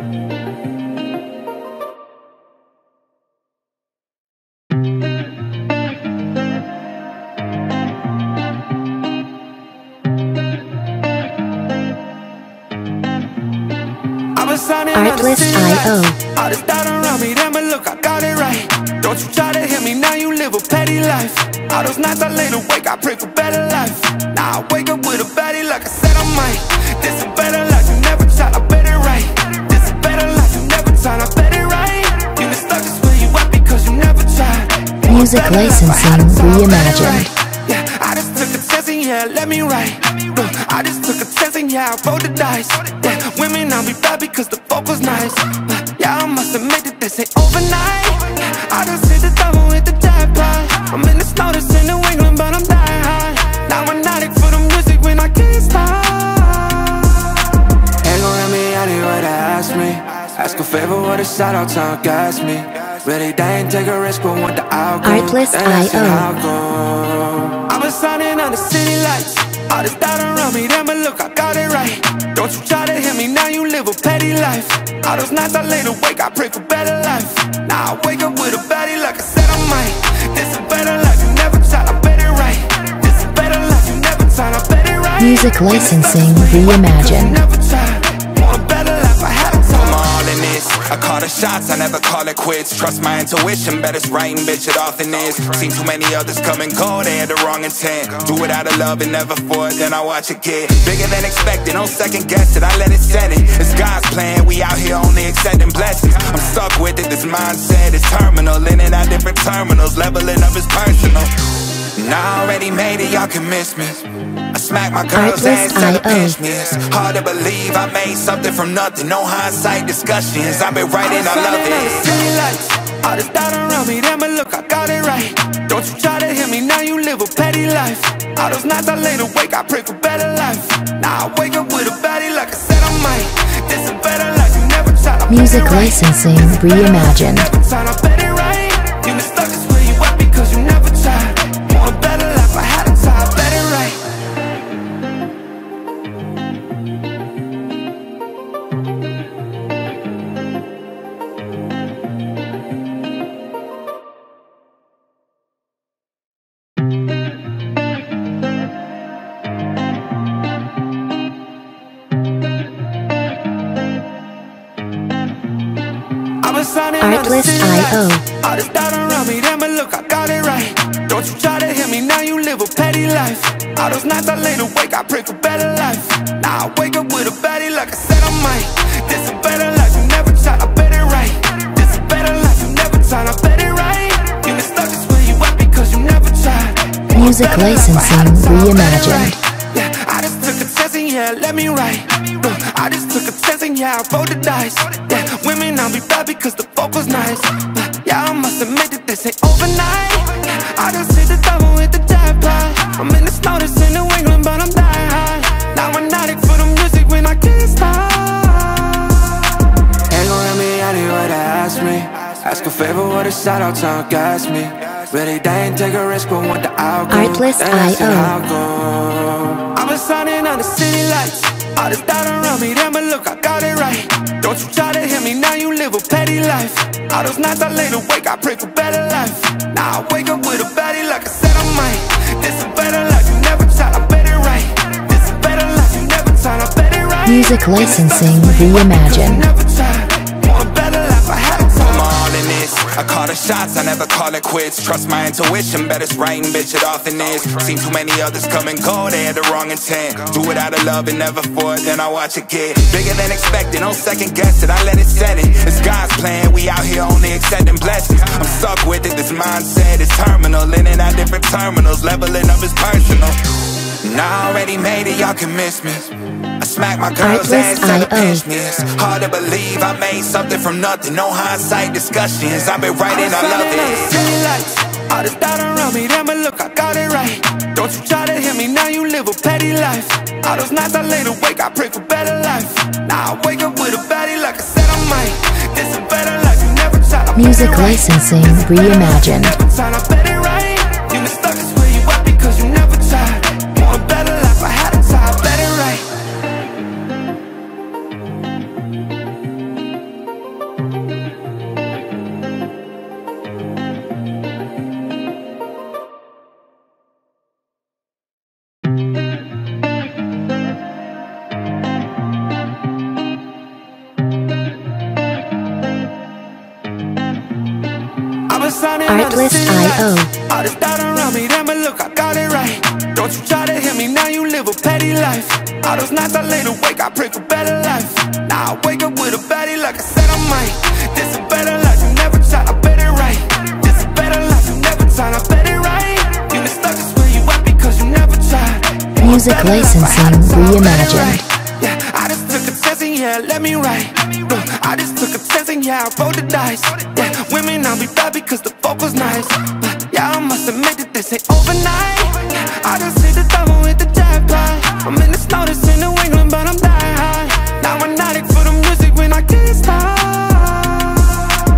Been signing on the Artlist IO. All this doubt around me, then but look, I got it right. Don't you try to hit me, now you live a petty life. All those nights I laid awake, I pray for better life. Now I wake up with a baddie like I said I might. This a better life, you never tried, I bet it right. This a better life, you never tried, I bet it right. You been stuck just where you at because you never tried. Music life, licensing it, so I bet it reimagined. right. Yeah, I just took a chance and yeah, let me write. Look, I just took a chance and yeah, I rolled the dice. Yeah, women, I'll be bad because the folk was nice. But yeah, I must admit that this ain't overnight. I just hit the double with the jackpot. I'm in the snow, this in New England, but I'm dying high. Now I'm addict for the music when I can't stop. Ain't gon' let me what they ask me. Ask a favor what a shout out to gas me. Really, they ain't take a risk, but want the outcome. Artlist IO. I've been signing on the city lights. All this doubt around me, then but look, I got it right. Don't you try to hit me, now you live a petty life. All those nights I laid awake, I pray for better life. Now I wake up with a baddie like I said I might. This a better life, you never tried, I bet it right. This a better life, you never tried, I bet it right. Music licensing reimagined. I call the shots, I never call it quits. Trust my intuition, bet it's right and bitch, it often is. Seen too many others come and go, they had the wrong intent. Do it out of love and never for it, then I watch it get bigger than expected. No second guess it, I let it set it. It's God's plan, we out here only accepting blessings. I'm stuck with it, this mindset is terminal. In and out different terminals, leveling up is personal. And I already made it, y'all can miss me. I smack my girl's Artlist ass till it IO. pinch me. It's hard to believe I made something from nothing. No hindsight discussions. I've been writing, I love Shining on the it. city lights. All this doubt around me, then but look, I got it right. Don't you try to hit me, now you live a petty life. All those nights I laid awake, I pray for better life. Now I wake up with a baddie like I said I might. This a better life, you never tried. I bet Music licensing reimagined. IO. All this doubt around me, then but look, I got it right. Don't you try to hit me, now you live a petty life. All those nights I laid awake, I pray for better life. Now I wake up with a baddie like I said I might. This a better life, you never tried, I bet it right. This a better life, you never tried, I bet it right. You stuck just where you at because you never tried. Music life, licensing a time, I bet it reimagined. right. Yeah, I just took a chance and yeah, let me write. Look, I just took a chance and yeah, I rolled the dice. Yeah, women, I'll be bad because the folk was nice. But yeah, I must admit that this ain't overnight. I just hit the double with the jackpot. I'm in the snow, this in New England, but I'm dying high. Now I'm addict for the music when I can't stop. Ain't gon' let me out here what they ask me. Ask a favor, what a shout out to gas me. Really, they ain't take a risk, but want the outcome. Artlist I said, IO. how come? I've been signing on the city lights. All this doubt around me, then but look, I got it right. Don't you try to hit me, now you live a petty life. All those nights I laid awake, I pray for better life. Now I wake up with a baddie like I said I might. This a better life, you never tried, I bet it right. This a better life, you never tried, I bet it right. Music licensing reimagined. I call the shots, I never call it quits. Trust my intuition, bet it's right and bitch, it often is. Seen too many others come and go, they had the wrong intent. Do it out of love and never for it, then I watch it get bigger than expected. No second guess it, I let it set it. It's God's plan, we out here only accepting blessings. I'm stuck with it, this mindset is terminal. In and out different terminals, leveling up is personal. And I already made it, y'all can miss me. I smack my girl's Artlist ass till it IO. pinch me. It's hard to believe I made something from nothing. No hindsight discussions. I've been writing, I love it. City lights. All this doubt around me, then but look, I got it right. Don't you try to hit me, now you live a petty life. All those nights I laid awake, I pray for better life. Now I wake up with a baddie like I said I might. This a better life, you never tried. I bet Music it right. licensing reimagined. Artlist.io. All this doubt around me, but look, I got it right. Don't you try to hit me, now you live a petty life. All those nights I lay awake, I pray for better life. Now I wake up with a baddie like I said I might. This is better life, you never tried, I bet it right. This is better life, you never tried, I bet it right. You stuck just where you at because you never tried. Music Better life, I had licensing to try, I bet it reimagined. Yeah, let me write. Look, I just took a chance and yeah, I rolled the dice. Yeah, women I'll be bad because the fuck was nice. But yeah, I must admit that this ain't overnight. Yeah, I just hit the double with the jackpot. I'm in the snow, this in New England, but I'm dying high. Now I'm addict for the music when I can't stop.